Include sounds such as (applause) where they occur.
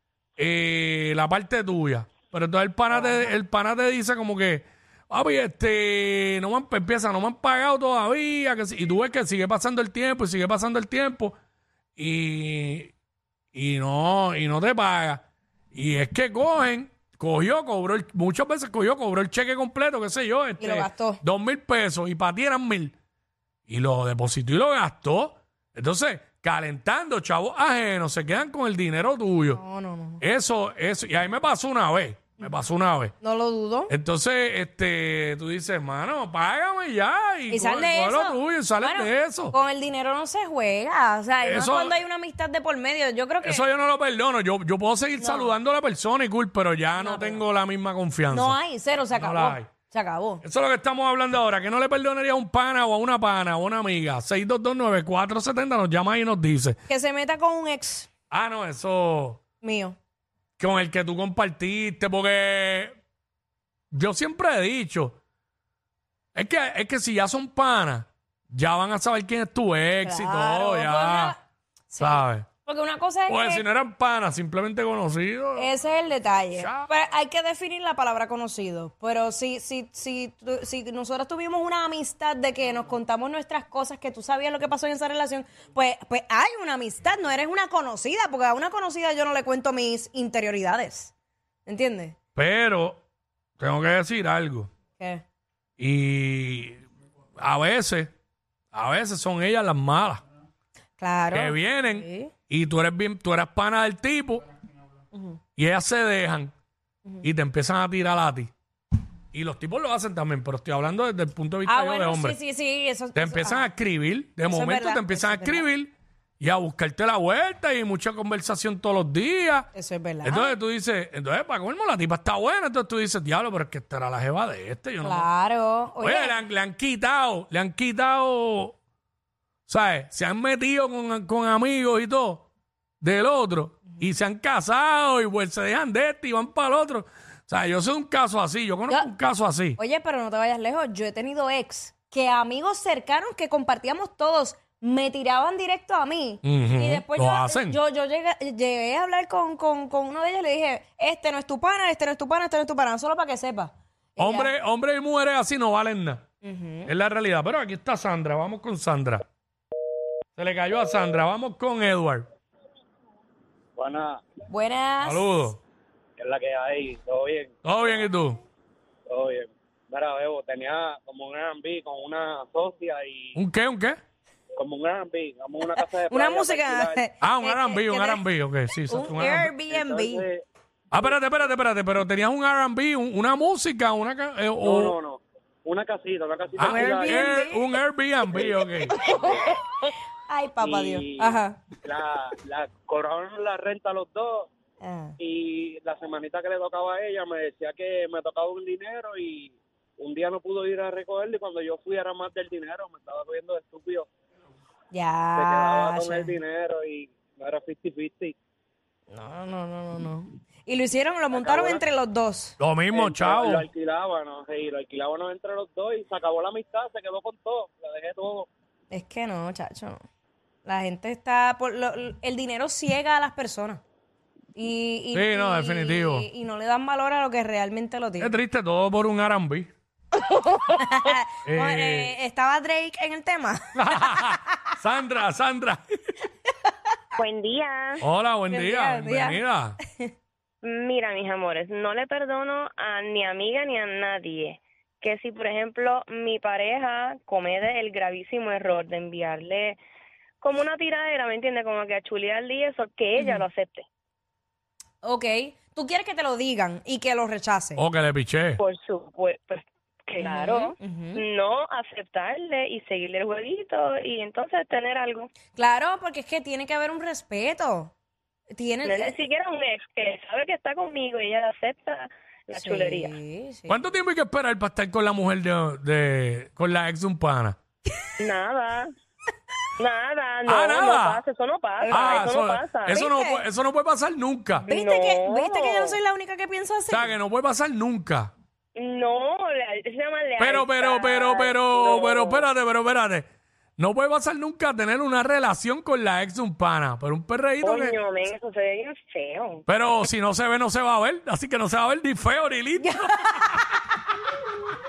eh, la parte tuya. Pero entonces el pana, te, el pana te dice como que, papi, este, no me han, empieza, no me han pagado todavía. Que, si-". y tú ves que sigue pasando el tiempo y sigue pasando el tiempo y, y no, y no te paga. Y es que cogen, cogió, cobró, el- muchas veces cogió, cobró el cheque completo, qué sé yo, este, lo gastó. dos mil pesos y para ti eran mil. y lo depositó y lo gastó. Entonces, calentando, chavos ajenos, se quedan con el dinero tuyo. No, no, no. Eso, eso. Y ahí me pasó una vez. Me pasó una vez. No lo dudo. Entonces, este, tú dices, mano, págame ya. Y, Y sal sale de eso. Eh, lo tuyo y sale Bueno, de eso. Con el dinero no se juega. O sea, y más Eso- cuando hay una amistad de por medio. Yo creo que Eso yo no lo perdono. Yo, yo puedo seguir saludando a la persona y cool, pero ya no, tengo la misma confianza. no hay, cero, se acabó. la hay. Se acabó. Eso es lo que estamos hablando ahora, que no le perdonaría a un pana o a una pana o a una amiga. 6229470 nos llama y nos dice, Que se meta con un ex ah, no, eso mío. con el que tú compartiste, porque yo siempre he dicho, es que, es que si ya son panas, ya van a saber quién es tu ex y Claro, todo, pues ya, nada. ¿sabes? Porque una cosa es Pues que si no eran panas, simplemente conocidos. Ese es el detalle. Ya. Pero hay que definir la palabra conocido. Pero si, si, si, tú- si nosotros tuvimos una amistad de que nos contamos nuestras cosas, que tú sabías lo que pasó en esa relación, pues, pues hay una amistad, no eres una conocida, porque a una conocida yo no le cuento mis interioridades. ¿Entiendes? Pero tengo que decir algo. ¿Qué? Y a veces, a veces son ellas las malas Claro. que vienen Sí. y tú eres bien, tú eras pana del tipo y ellas se dejan y te empiezan a tirar a ti. Y los tipos lo hacen también, pero estoy hablando desde el punto de vista Ah, yo bueno, de hombre. sí, sí, sí. Eso, Te eso- empiezan ah. a escribir, de Eso es momento te verdad, empiezan a eso es verdad. escribir y a buscarte la vuelta y mucha conversación todos los días. Eso es verdad. Entonces tú dices, entonces para colmo la tipa está buena, entonces tú dices, diablo, pero es que estará la jeva de este, yo no me- claro. Oye, Oye, le, han, le han quitado, le han quitado, ¿sabes? Se han metido con, con amigos y todo del otro y se han casado y pues se dejan de este y van para el otro. O sea, yo sé un caso así, yo conozco Ya. un caso así. Oye, pero no te vayas lejos. Yo he tenido ex que amigos cercanos que compartíamos todos me tiraban directo a mí. Ujú, Y después lo yo, hacen. yo, yo llegué, llegué a hablar con, con, con uno de ellos y le dije, este no es tu pana, este no es tu pana, este no es tu pana, solo para que sepa. Y Hombre, hombre y mujeres así no valen nada. Es la realidad. Pero aquí está Sandra, vamos con Sandra. Se le cayó a Sandra, vamos con Edward. Buena, ya. Buenas. Saludos. es la que hay, todo bien. ¿Todo bien y tú? Todo bien. Mira, Bebo, tenía como un R&B con una socia y ¿Un qué? ¿Un qué? como un R&B, como una casa de Una playa música. particular. Ah, (laughs) un que- que- R&B, un que te- R&B, ok, sí, exacto, Un un R&B. Airbnb. Entonces, Ah, espérate, espérate, espérate, pero tenías un R&B, un- una música, una... ca- eh, no, o- no, no. Una casita, una casita. Ah, un privada. Airbnb. Air- un Airbnb, ok. Ay, papá Dios. Y Ajá. La, la cobraron la renta los dos Ah. y la semanita que le tocaba a ella me decía que me tocaba un dinero y un día no pudo ir a recogerlo y cuando yo fui era más del dinero, me estaba viendo de estúpido. Se Ya. quedaba con Ah, ya. el dinero y no era 50-50. No, no, no, no, no. Y lo hicieron, lo montaron entre los dos. Lo mismo, Entonces, chavo. Lo alquilábamos, sí, lo alquilábamos entre los dos y se acabó la amistad, se quedó con todo, la dejé todo. Es que no, chacho. La gente está por lo- el dinero ciega a las personas. Y, y- Sí, no, y- definitivo. Eh, Y, no le dan valor a lo que realmente lo Qué tiene. triste, todo por un R&B. Eh. No, eh, Estaba Drake en el tema. Sandra, Sandra. (laughs) Buen día. Hola, buen Buen día, día, buen día. bienvenida. Mira, mis amores, no le perdono a ni amiga ni a nadie que si, por ejemplo, mi pareja comete el gravísimo error de enviarle como una tiradera, ¿me entiendes? Como que a chulearle y eso, que ella lo acepte. ok. Tú quieres que te lo digan y que lo rechace. Oh, que le piché. Por supuesto, pues, claro. Ujú, ujú. No aceptarle y seguirle el jueguito y entonces tener algo. Claro, porque es que tiene que haber un respeto. Tiene (laughs) No es ni siquiera un ex que sabe que está conmigo y ella le acepta la Sí, chulería. sí. ¿Cuánto tiempo hay que esperar para estar con la mujer de... de- con la ex de un pana? Nada. Nada, no, Ah, no nada. pasa, eso no pasa, Ah, eso, no pasa. eso no ¿Viste? puede- eso no puede pasar nunca. ¿Viste, No. que, ¿Viste que yo no soy la única que piensa O así? sea, que no puede pasar nunca. No, leal- se llama Pero, pero, lealtad, pero, pero, no. pero, espérate, pero, espérate. No puede pasar nunca tener una relación con la ex de un pana, pero un perreíto que... Coño, men, eso se ve bien feo. Pero si no se ve, no se va a ver. Así que no se va a ver ni feo ni lindo.